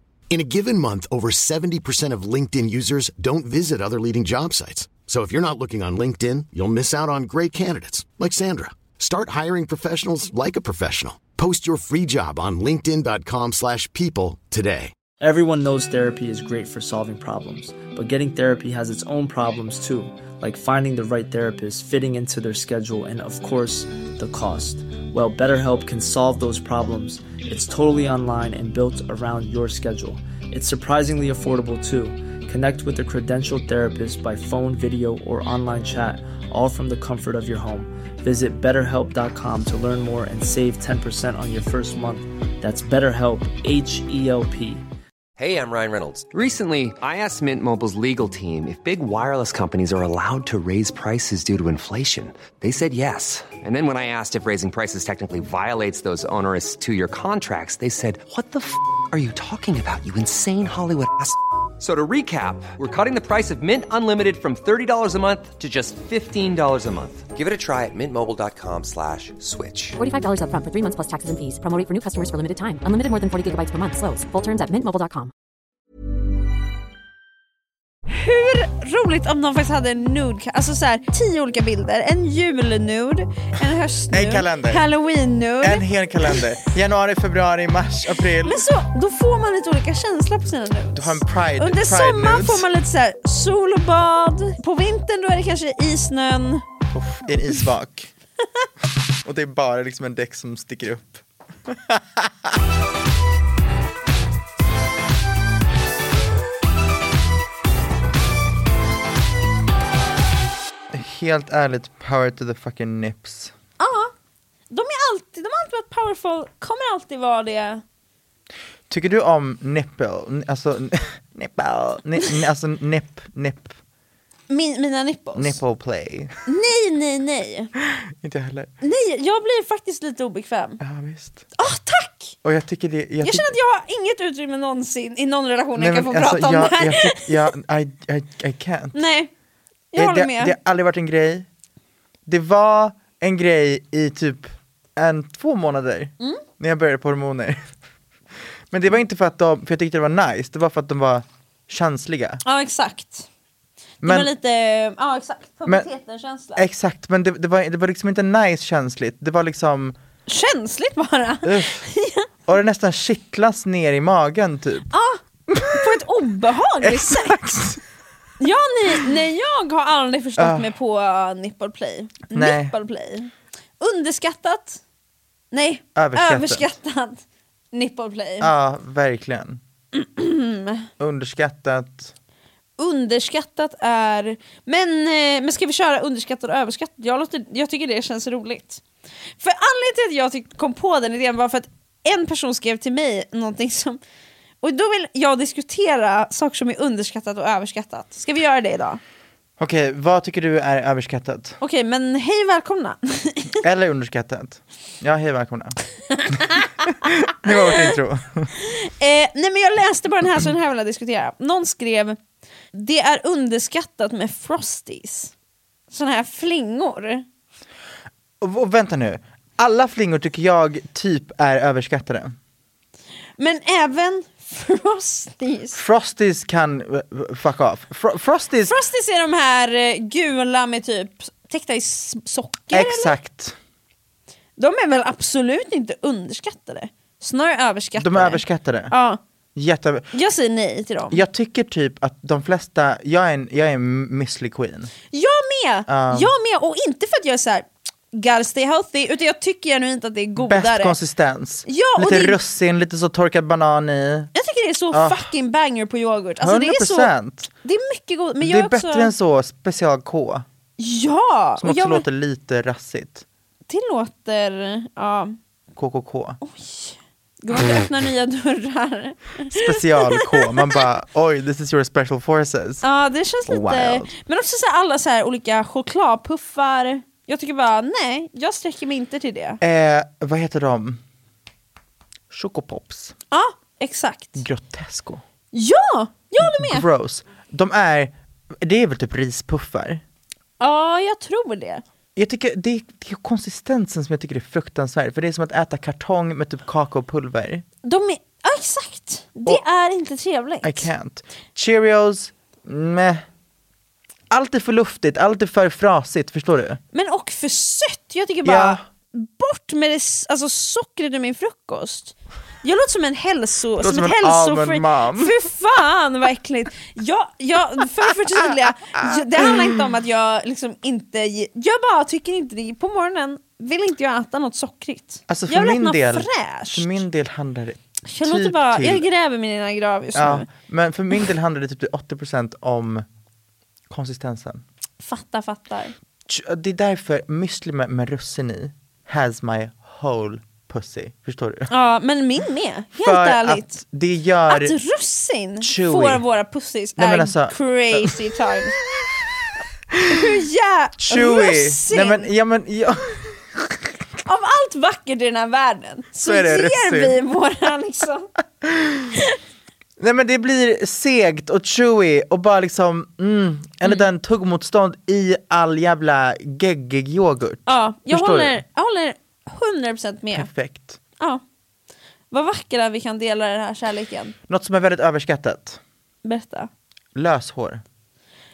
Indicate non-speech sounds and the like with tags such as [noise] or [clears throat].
In a given month, over 70% of LinkedIn users don't visit other leading job sites. So if you're not looking on LinkedIn, you'll miss out on great candidates like Sandra. Start hiring professionals like a professional. Post your free job on linkedin.com/people slash people today. Everyone knows therapy is great for solving problems, but getting therapy has its own problems too, like finding the right therapist, fitting into their schedule, and of course, the cost. Well, BetterHelp can solve those problems. It's totally online and built around your schedule. It's surprisingly affordable too. Connect with a credentialed therapist by phone, video, or online chat, all from the comfort of your home. Visit betterhelp.com to learn more and save 10% on your first month. That's BetterHelp, H E L P. Hey, I'm Ryan Reynolds. Recently, I asked Mint Mobile's legal team if big wireless companies are allowed to raise prices due to inflation. They said yes. And then when I asked if raising prices technically violates those onerous two year contracts, they said, What the f are you talking about, you insane Hollywood ass? f- So to recap, we're cutting the price of Mint Unlimited from $30 a month to just $15 a month. Give it a try at mintmobile.com slash switch. $45 upfront for three months plus taxes and fees. Promo rate for new customers for limited time. Unlimited more than 40 gigabytes per month. Slows. Full terms at mintmobile.com. Hur roligt om de faktiskt hade en nude, alltså så här, tio olika bilder. En julnude, en höstnude, En kalender. halloween-nude. En hel kalender. Januari, februari, mars, april. Men så, då får man lite olika känsla på sina nudes. Du har en pride Under pride sommaren nudes. får man lite så här, sol och bad. På vintern då är det kanske i snön. Uff, I en isvak. Och det är bara liksom en däck som sticker upp. Helt ärligt, power to the fucking nips. Ja, de, är alltid, de har alltid varit powerful, kommer alltid vara det. Tycker du om nipple? N- [laughs] Alltså, nipple? Ni, ni- alltså nip, nip, Min, mina nipples. nipple play? Nej, nej, nej. Inte jag heller. Nej, jag blir faktiskt lite obekväm. Ja, visst. Åh, tack! Och jag tycker det... Jag tycker- känner att jag har inget utrymme någonsin i någon relation jag kan få men alltså, prata om jag, det här. Jag, tyck- jag, I, I, I can't. [laughs] Nej, jag det, håller det, med. det har aldrig varit en grej. Det var en grej i typ en, två månader Mm. när jag började på hormoner. [laughs] Men det var inte för att de, för jag tyckte det var nice, det var för att de var känsliga. Ja, exakt. Det Men- var lite, ja exakt, Men- puberteten-känsla. Exakt, men det, det, var, det var liksom inte nice känsligt, det var liksom, Känsligt bara. [laughs] uff. och det nästan kittlas ner i magen typ. På ett [laughs] obehagligt sätt. Ja, nej, nej, jag har aldrig förstått Ah. mig på uh, nipple play. Nej. Nipple play. Underskattat. Nej, Överskattat. Ah. överskattat. Nipple play. Ja, [clears throat] verkligen. Underskattat. Underskattat är... Men, eh, men ska vi köra underskattat och överskattat? Jag, låter, jag tycker det känns roligt. För anledningen till att jag tyck- kom på den idén var för att en person skrev till mig någonting som... Och då vill jag diskutera saker som är underskattat och överskattat. Ska vi göra det idag? Okej, vad tycker du är överskattat? Okej, men hej välkomna. [laughs] Eller underskattat. Ja, hej välkomna. [laughs] det var vårt intro. Eh, nej men jag läste bara den här så den här vill jag diskutera. Någon skrev det är underskattat med frosties. Såna här flingor. Och, och vänta nu, alla flingor tycker jag typ är överskattade. Men även [laughs] frosties. Frosties kan eh, fuck off. Fro- frosties, Frosties är de här eh, gula med typ täckta i s- socker. eller? exakt. De är väl absolut inte underskattade? Snarare överskattade. De är överskattade. Ja, Jätteöver- jag säger nej till dem. jag tycker typ att de flesta, jag är en, jag är en müsli queen. Jag med! Ja. Jag med! Och inte för att jag är så här, gotta stay healthy, utan jag tycker genuint att det är Bäst godare. konsistens. Ja, och lite det- russin, lite så torkad banan i. Jag tycker det är så Ah. fucking banger på yoghurt. Alltså, det, är så, 100%. det är mycket god, men det jag är är också... bättre än så, special K. Ja! Som och också jag, låter lite rassigt. Det låter... Ja. KKK. Går man inte öppna nya dörrar? special-K. Man bara oj, this is your special forces. Ja, det känns lite... Wild. Men också så här, alla så här olika chokladpuffar. Jag tycker bara, nej, jag sträcker mig inte till det. Eh, vad heter de? Chocopops. Ja, Exakt. Grotesco. Ja, jag håller med. Gross. De är, det är väl typ rispuffar? Ja, jag tror det. Jag tycker det är, det är konsistensen som jag tycker är fruktansvärd, för det är som att äta kartong med typ kakaopulver. De är, ja, exakt. Det är inte trevligt. I can't. Cheerios, meh. Allt är för luftigt, allt är för frasigt, förstår du? Men och för sött. Jag tycker bara, Ja. bort med det, s- alltså sockret ur min frukost. Jag låter som en hälso... som ett en hälsofreak. almond mom. För fan vad äckligt! Jag, jag, för att förtydliga, jag- det handlar inte om att jag liksom inte... ge- Jag bara tycker inte det. På morgonen vill inte jag äta något sockrigt. Alltså jag för vill min, något del, fräscht. för min del handlar det jag, låter typ bara, till- jag gräver min egna grav just ja, nu. Men för min del handlar det typ till 80% om konsistensen. Fattar, fattar. Ch- Det är därför müsli med, med russin i has my whole pussy, förstår du? Ja, men min med. Helt för ärligt. att det gör... Att russin Chewy. får våra pussis Nej, är men alltså- crazy time. [laughs] Hur jä... Chewy! Russin! Nej men, ja men, ja. [laughs] Av allt vackert i den här världen så, är det ger russin. vi våra liksom... Nej men det blir segt och chewy och bara liksom, mm, en liten tuggmotstånd i all jävla geggig yoghurt. Ja, jag Förstår Mm. håller, du? jag håller 100% med. Perfekt. Ja. Vad vackra vi kan dela den här kärleken. Något som är väldigt överskattat, Berätta. löshår.